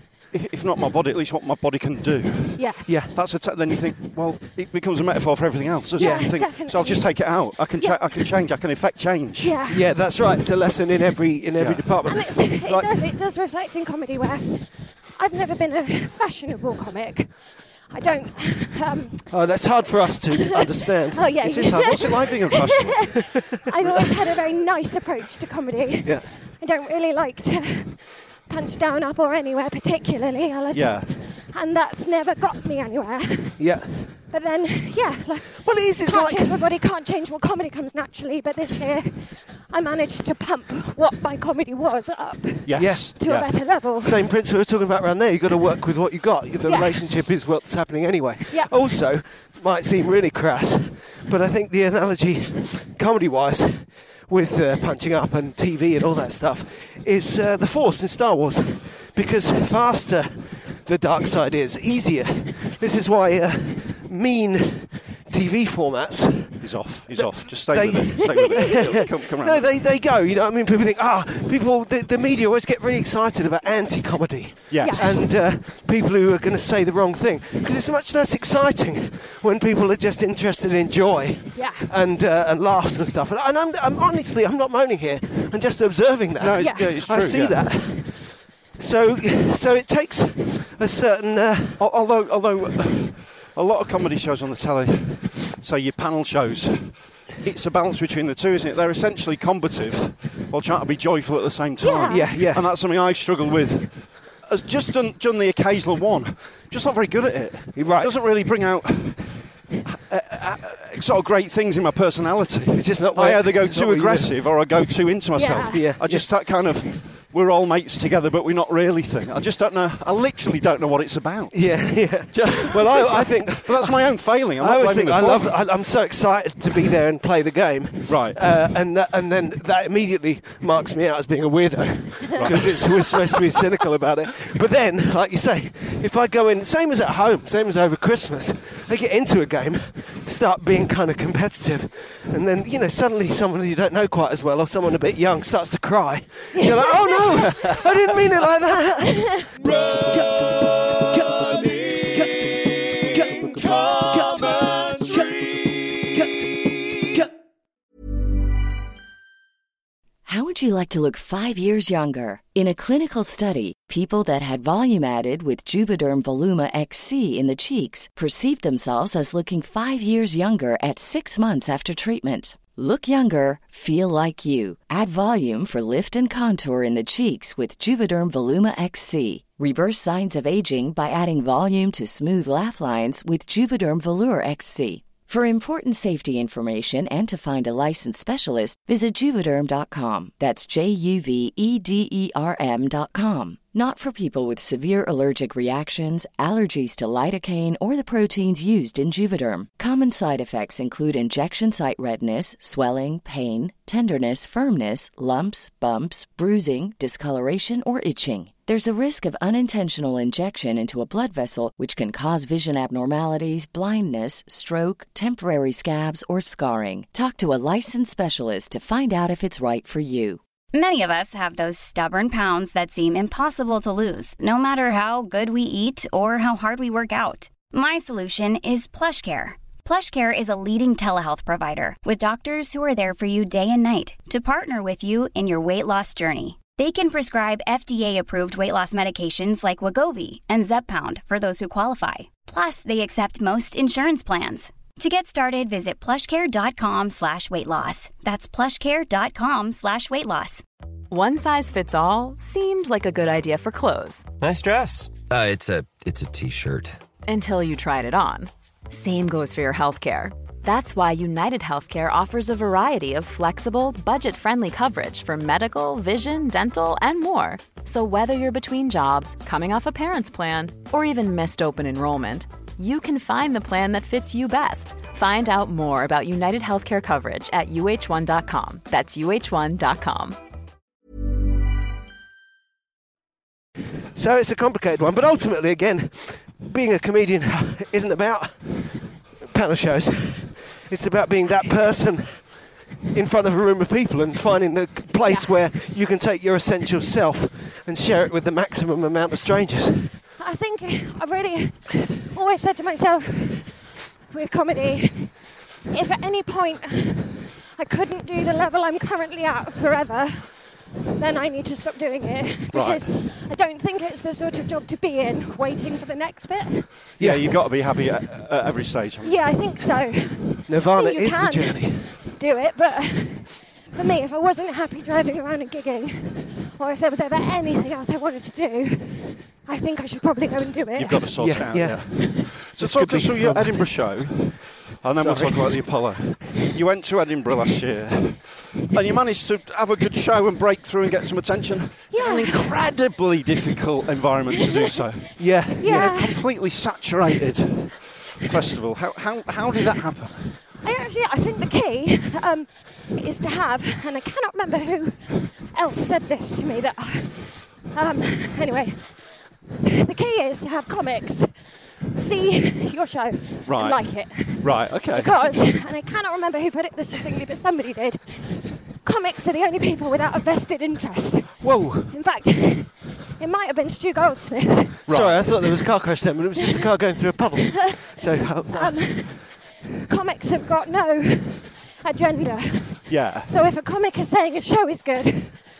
if not my body, at least what my body can do. yeah yeah. That's a te- then you think, well, it becomes a metaphor for everything else, doesn't Yeah, it? You think, So I'll definitely. just take it out. I can, cha- I can change. I can effect change. yeah Yeah, that's right. It's a lesson in every in every Yeah. department. And it's, it Like- does it does reflect in comedy where I've never been a fashionable comic. I don't. Um, Oh, that's hard for us to understand. oh yeah, It is hard. What's it like being a professional? I've always had a very nice approach to comedy. Yeah. I don't really like to punch down up or anywhere particularly. I just- Yeah. And that's never got me anywhere. Yeah. But then, yeah, like, Well, it is. It's can't change like my body, can't change what comedy comes naturally. But this year, I managed to pump what my comedy was up to Yes. a better level. same principle we were talking about around there. You've got to work with what you got. The Yeah. relationship is what's happening anyway. Yeah. Also, might seem really crass, but I think the analogy, comedy-wise, with uh, punching up and TV and all that stuff, is uh, the Force in Star Wars, because faster the dark side is, easier. This is why uh, mean TV formats He's off. He's off. Just stay they- with it. Stay with it. Come, come round. No, they, they go. You know, what I mean, people think, ah, people. The, the media always get really excited about anti-comedy. Yes. Yeah. And uh, people who are going to say the wrong thing because it's much less exciting when people are just interested in joy. Yeah. And uh, and laughs and stuff. And, and I'm, I'm honestly, I'm not moaning here. I'm just observing that. No, it's, Yeah. yeah. it's true. I see yeah. that. So, so it takes a certain. Uh, Al- Although, although uh, a lot of comedy shows on the telly, say your panel shows, it's a balance between the two, isn't it? They're essentially combative while trying to be joyful at the same time. Yeah. Yeah, yeah. And that's something I've struggled with. I've just done, done the occasional one, just not very good at it. You're right. Doesn't really bring out. uh, uh, uh, Sort of great things in my personality. It's just not I where- either go it's not too where you- aggressive or I go too into myself. Yeah. Yeah, I just that kind of we're all mates together, but we're not really thing. I just don't know. I literally don't know what it's about. yeah, yeah. Well, I, I think Well, that's my own failing. I'm I not always blaming think the I form. love. I, I'm so excited to be there and play the game. Right. Uh, and that, and then that immediately marks me out as being a weirdo because it's we're supposed to be cynical about it. But then, like you say, if I go in, same as at home, same as over Christmas, I get into a game, start being kind of competitive, and then you know suddenly someone you don't know quite as well or someone a bit young starts to cry. You're like, oh no, I didn't mean it like that. How would you like to look five years younger? In a clinical study, people that had volume added with Juvederm Voluma XC in the cheeks perceived themselves as looking five years younger at six months after treatment. Look younger, feel like you. Add volume for lift and contour in the cheeks with Juvederm Voluma XC. Reverse signs of aging by adding volume to smooth laugh lines with Juvederm Volure XC. For important safety information and to find a licensed specialist, visit juvederm.com. That's J U V E D E R M.com. Not for people with severe allergic reactions, allergies to lidocaine, or the proteins used in Juvederm. Common side effects include injection site redness, swelling, pain, tenderness, firmness, lumps, bumps, bruising, discoloration, or itching. There's a risk of unintentional injection into a blood vessel, which can cause vision abnormalities, blindness, stroke, temporary scabs, or scarring. Talk to a licensed specialist to find out if it's right for you. Many of us have those stubborn pounds that seem impossible to lose, no matter how good we eat or how hard we work out. My solution is PlushCare. PlushCare is a leading telehealth provider with doctors who are there for you day and night to partner with you in your weight loss journey. They can prescribe FDA-approved weight loss medications like Wagovi and Zepbound for those who qualify. Plus, they accept most insurance plans. To get started, visit plushcare.com slash weight loss. That's plushcare.com slash weight loss. One size fits all seemed like a good idea for clothes Nice dress. Uh, it's a it's a t-shirt. until you tried it on. Same goes for your healthcare. That's why United Healthcare offers a variety of flexible, budget friendly coverage for medical, vision, dental, and more. So, whether you're between jobs, coming off a parent's plan, or even missed open enrollment, you can find the plan that fits you best. Find out more about United Healthcare coverage at uh1.com. That's uh1.com. So it's a complicated one, but ultimately, again, being a comedian isn't about panel shows. It's about being that person in front of a room of people and finding the place where you can take your essential self and share it with the maximum amount of strangers. I think I really always said to myself with comedy, if at any point I couldn't do the level I'm currently at forever, then I need to stop doing it Right. because I don't think it's the sort of job to be in, waiting for the next bit. Yeah, you've got to be happy at, at every stage. Yeah, I think so. Nirvana You is can. the journey. Do it, but for me, if I wasn't happy driving around and gigging, or if there was ever anything else I wanted to do, I think I should probably go and do it. You've got to sort it Yeah, out. yeah. Yeah. So This talk could us be through your romantic. Edinburgh show, and then we'll Sorry. talk about the Apollo. You went to Edinburgh last year, and you managed to have a good show and break through and get some attention. Yeah. An incredibly difficult environment to do so. Yeah, Yeah. Completely saturated festival. How, how, how did that happen? I actually, I think the key um, is to have, and I cannot remember who else said this to me. That, um, anyway, the key is to have comics see your show Right. and like it. Right, okay. Because, and I cannot remember who put it this succinctly, but somebody did. Comics are the only people without a vested interest. Whoa. In fact, it might have been Stu Goldsmith. Sorry, I thought there was a car crash then, but it was just a car going through a puddle. So, uh, Comics have got no agenda. Yeah, So if a comic is saying a show is good,